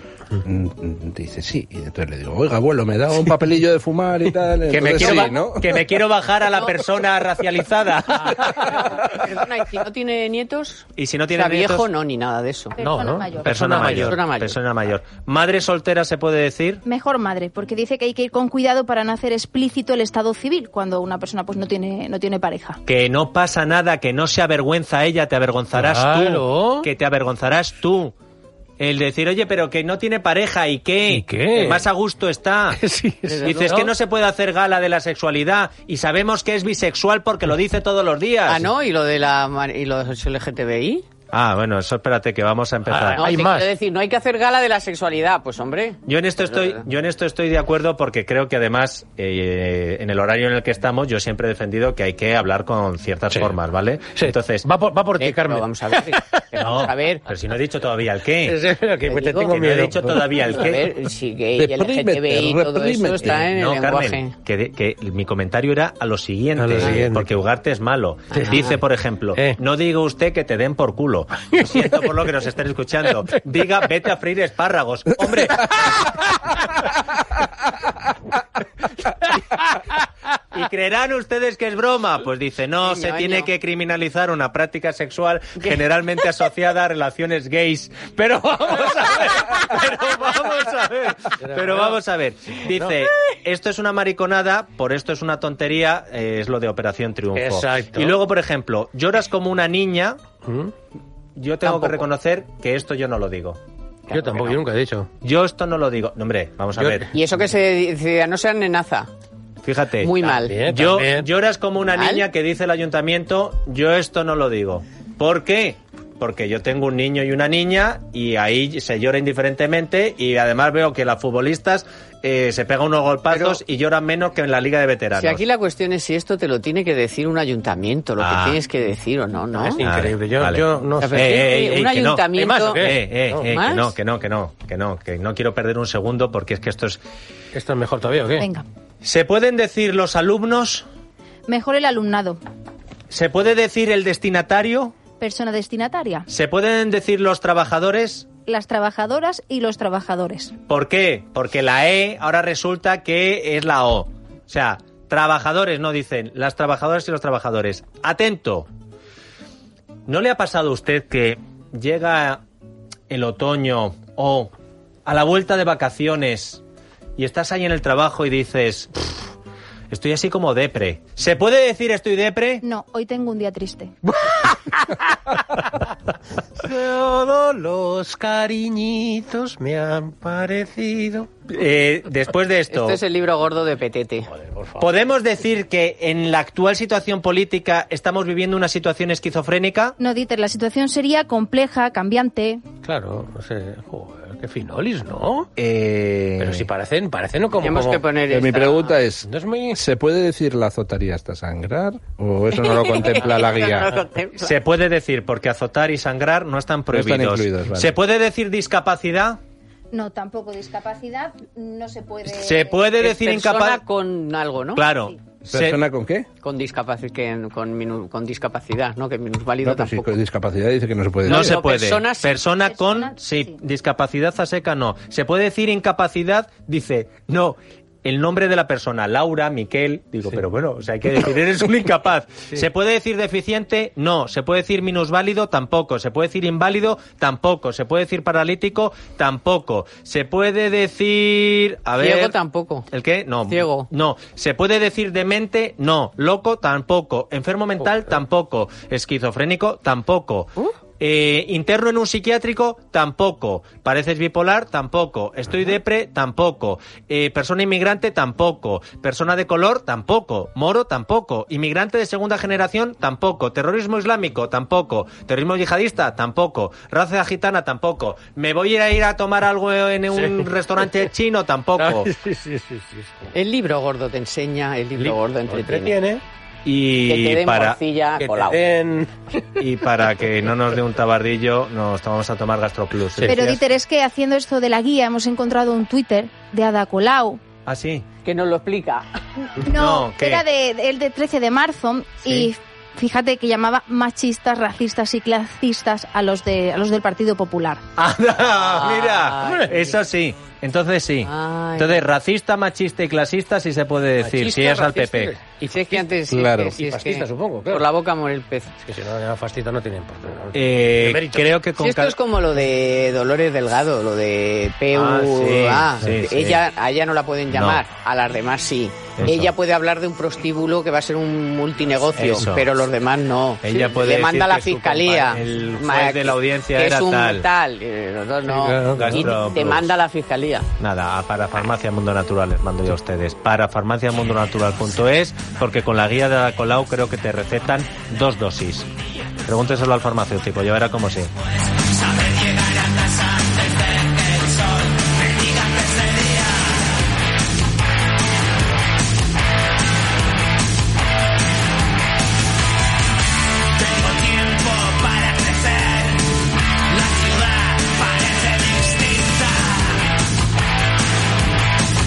Mm, mm, Dice sí, y entonces le digo, oiga abuelo, me da un papelillo de fumar y tal. que me, Entonces, quiero sí, ba- ¿no? que me quiero bajar a la No. persona racializada. Perdona, ¿y si no tiene nietos? Y si no O tiene sea, nietos, viejo no, ni nada de eso. Personas ¿no? mayores. Persona, Persona mayor, mayor. Persona mayor. persona mayor. Madre soltera se puede decir. Mejor madre, porque dice que hay que ir con cuidado para no hacer explícito el estado civil cuando una persona pues no tiene no tiene pareja. Que no pasa nada, que no se avergüenza ella, te avergonzarás Claro. tú. Que te avergonzarás tú. El decir, oye, pero que no tiene pareja, ¿y qué? ¿Y qué? Que más a gusto está. Sí, sí. Dices que no se puede hacer gala de la sexualidad y sabemos que es bisexual porque lo dice todos los días. Ah, no, y lo de la mar- y lo de los LGTBI. Ah, bueno, eso espérate que vamos a empezar. Ah, No, hay te más. quiero decir, no hay que hacer gala de la sexualidad, pues hombre. Yo en esto Es estoy, verdad. yo en esto estoy de acuerdo porque creo que además eh, en el horario en el que estamos yo siempre he defendido que hay que hablar con ciertas Sí. formas, ¿vale? Sí, Entonces, va por, va por Eh, ti, Carmen. pero vamos a ver. pero no, vamos a ver. pero si no he dicho todavía el qué. Es verdad que Te te digo tengo que no he miedo. dicho todavía el A qué. ver, sí, gay, LGTBI, todo eso Reprímete, está en no, el lenguaje. Carmen, que, de- que mi comentario era a lo siguiente, A lo eh, siguiente. porque Ugarte es malo. Ah, Dice, por ejemplo, Eh. no diga usted que te den por culo. Lo siento por lo que nos estén escuchando. Diga, vete a freír espárragos. Hombre, ¿Y creerán ustedes que es broma? Pues dice, no, Niño, se tiene año. que criminalizar una práctica sexual generalmente asociada a relaciones gays. Pero vamos a ver, pero vamos a ver, pero vamos a ver. Dice, esto es una mariconada, por esto es una tontería, eh, es lo de Operación Triunfo. Exacto. Y luego, por ejemplo, lloras como una niña, ¿Mm? yo tengo que reconocer que esto yo no lo digo. Yo tampoco, yo nunca he dicho. Yo esto no lo digo. No, hombre, vamos a Yo- ver. Y eso que se decía, no sean nenaza. Fíjate. Muy mal. También. Yo lloras como una Mal. niña que dice el ayuntamiento, yo esto no lo digo. ¿Por qué? Porque yo tengo un niño y una niña y ahí se llora indiferentemente y además veo que las futbolistas eh, se pegan unos golpazos y lloran menos que en la liga de veteranos. Eh, Si aquí la cuestión es si esto te lo tiene que decir un ayuntamiento, lo Ah. que tienes que decir o no, ¿no? Es increíble. Yo, Vale. yo no O sea, sé. pero Eh, es que eh, eh, un que no. ayuntamiento... Hay más, ¿o qué? Eh, eh, No. eh, que ¿Más? no, que no, que no, que no, que no quiero perder un segundo porque es que esto es... ¿Esto es mejor todavía o qué? Venga. ¿Se pueden decir los alumnos? Mejor el alumnado. ¿Se puede decir el destinatario? Persona destinataria. ¿Se pueden decir los trabajadores? Las trabajadoras y los trabajadores. ¿Por qué? Porque la E ahora resulta que es la O. O sea, trabajadores, no dicen las trabajadoras y los trabajadores. Atento. ¿No le ha pasado a usted que llega el otoño o a la vuelta de vacaciones y estás ahí en el trabajo y dices, "Pff, estoy así como depre? ¿Se puede decir estoy depre? No, hoy tengo un día triste. Todos los cariñitos me han parecido. Eh, después de esto, Este es el libro gordo de Petete. ¿podemos decir que en la actual situación política estamos viviendo una situación esquizofrénica? No, Dieter, la situación sería compleja, cambiante. Claro, no sé. Joder, qué finolis, ¿no? Eh, Pero si parecen, parecen como. Tenemos como- que poner Eh, mi esta- pregunta es, No es muy. ¿se puede decir la azotaría hasta sangrar? ¿O eso no lo contempla la Esto no lo guía? contempla. Se puede decir, porque azotar y sangrar no están están prohibidos. incluidos, vale. ¿Se puede decir discapacidad? No, tampoco discapacidad. No se puede. ¿Se puede Es decir Eh, persona incapaz? con algo, ¿no? Claro. Se- ¿Persona con qué? Con discapacidad, que, con, minu- con discapacidad, ¿no? Que minusválido No, pues sí, tampoco. con discapacidad dice que no se puede No decir. se No, puede. persona sí. Persona Persona con sí. sí. discapacidad a seca no. ¿Se puede decir incapacidad? Dice, no. El nombre de la persona, Laura, Miquel, digo, pero bueno, o sea, hay que decir, eres un incapaz. ¿Se puede decir deficiente? No. ¿Se puede decir minusválido? Tampoco. ¿Se puede decir inválido? Tampoco. ¿Se puede decir paralítico? Tampoco. ¿Se puede decir... A ver... Ciego tampoco. ¿El qué? No. Ciego. No. ¿Se puede decir demente? No. Loco, tampoco. Enfermo mental, tampoco. Esquizofrénico, tampoco. Eh, interno en un psiquiátrico, tampoco. Pareces bipolar, tampoco. Estoy depre, tampoco. Eh, persona inmigrante, tampoco. Persona de color, tampoco. Moro, tampoco. Inmigrante de segunda generación, tampoco. Terrorismo islámico, tampoco. Terrorismo yihadista, tampoco. Raza gitana, tampoco. Me voy a ir a tomar algo en un restaurante chino, tampoco. Sí, sí, sí, sí. El libro gordo te enseña, el libro gordo entretiene. Entretiene. Que te Y den para, morcilla Que colao. te den. y para que no nos dé un tabardillo, nos vamos a tomar GastroPlus. Pero Dieter, es que haciendo esto de la guía hemos encontrado un Twitter de Ada Colau. ¿Ah, sí? Que nos lo explica. No, No, ¿qué? era de, el de 13 de marzo Sí. y fíjate que llamaba machistas, racistas y clasistas a los, de, a los del Partido Popular. ¡Anda! Mira, Ay. eso sí. Entonces sí. Ay. Entonces, racista, machista y clasista sí se puede decir, si es al racista, PP. Y si es que antes... si es Claro. que- si Y es fascista, que supongo, claro. Por la boca muere el pez. Es que si no le dan fascista no tienen por qué. ¿no? Eh, De mérito. creo que Si con esto cal- es como lo de Dolores Delgado, lo de PUA. Ah, sí, sí, sí. ella, A ella no la pueden llamar, No. a las demás sí. Eso. Ella puede hablar de un prostíbulo que va a ser un multinegocio, Eso. pero los demás no. Ella Sí. puede Le manda decir a la que su fiscalía. compa- el juez ma- de la audiencia que era es un tal. eh, los dos no. claro, Y Gastro te Plus. manda a la fiscalía. Nada, a para Farmacia Mundo Natural les mando yo a ustedes. Para farmaciamundonatural.es, porque con la guía de la Colau creo que te recetan dos dosis. Pregúnteselo al farmacéutico, ya verá cómo sí.